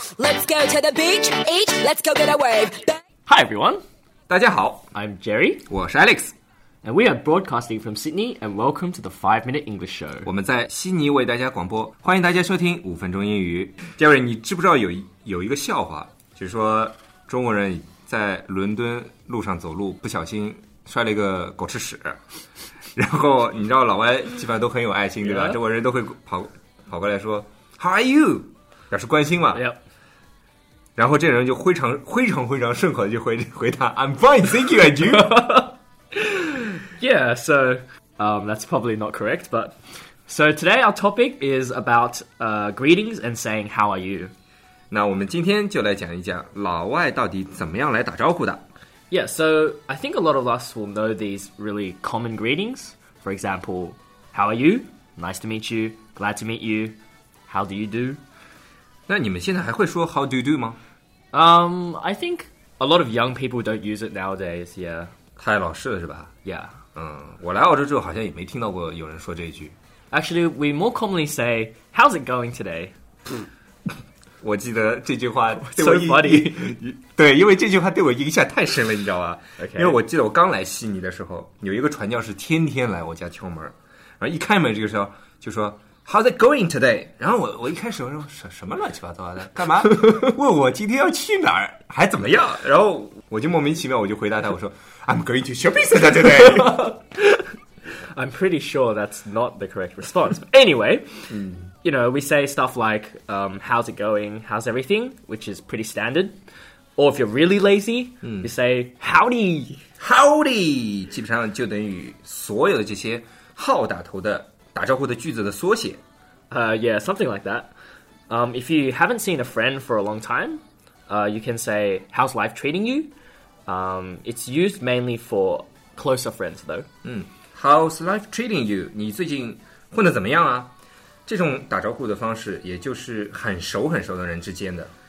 Let's go to the beach, eat, let's go get a wave. Hi everyone, 大家好， I'm Jerry, 我是 Alex， and we are broadcasting from Sydney, and welcome to the 5 Minute English Show. 我们在悉尼为大家广播，欢迎大家收听五分钟英语。杰瑞，你知不知道有一有一个笑话，就是说中国人在伦敦路上走路不小心摔了一个狗吃屎， 然后你知道老外基本上都很有爱心，对吧 Yeah. 中国人都会跑跑过来说 How are you，表示关心嘛。 Yep. 然后这人就非常非常非常顺口的就回回答 I'm fine, thank you, and you。 Yeah, so um, that's probably not correct, but. So today our topic is about uh, greetings and saying, How are you? 那我们今天就来讲一讲老外到底怎么样来打招呼的。 Yeah, so I think a lot of us will know these really common greetings. For example, How are you? Nice to meet you. Glad to meet you. How do you do? 那你们现在还会说 How do you do 吗？ Um, I think a lot of young people don't use it nowadays, yeah. 太老式了是吧？ Yeah. 嗯，我来澳洲之后好像也没听到过有人说这一句。 Actually, we more commonly say, How's it going today? 我记得这句话对 So 我影 funny. 对，因为这句话对我影响太深了，你知道吧 OK 因为我记得我刚来悉尼的时候，有一个传教士天天来我家敲门，然后一开门这个时候就说 How's it going today？然后我我一开始我说什什么乱七八糟的，干嘛问我今天要去哪儿，还怎么样？然后我就莫名其妙我就回答他，我说 I'm going to shopping center today 。 I'm pretty sure that's not the correct response. But anyway, Hmm. you know, we say stuff like, um, how's it going? How's everything? Which is pretty standard. Or if you're really lazy, Hmm. you say, howdy. Howdy，基本上就等于所有的这些好打头的打招呼的句子的缩写。 Uh, yeah, something like that. Um, if you haven't seen a friend for a long time, uh, you can say, how's life treating you? Um, it's used mainly for closer friends, though. How's life treating you？你最近混得怎么样啊？这种打招呼的方式，也就是很熟很熟的人之间的。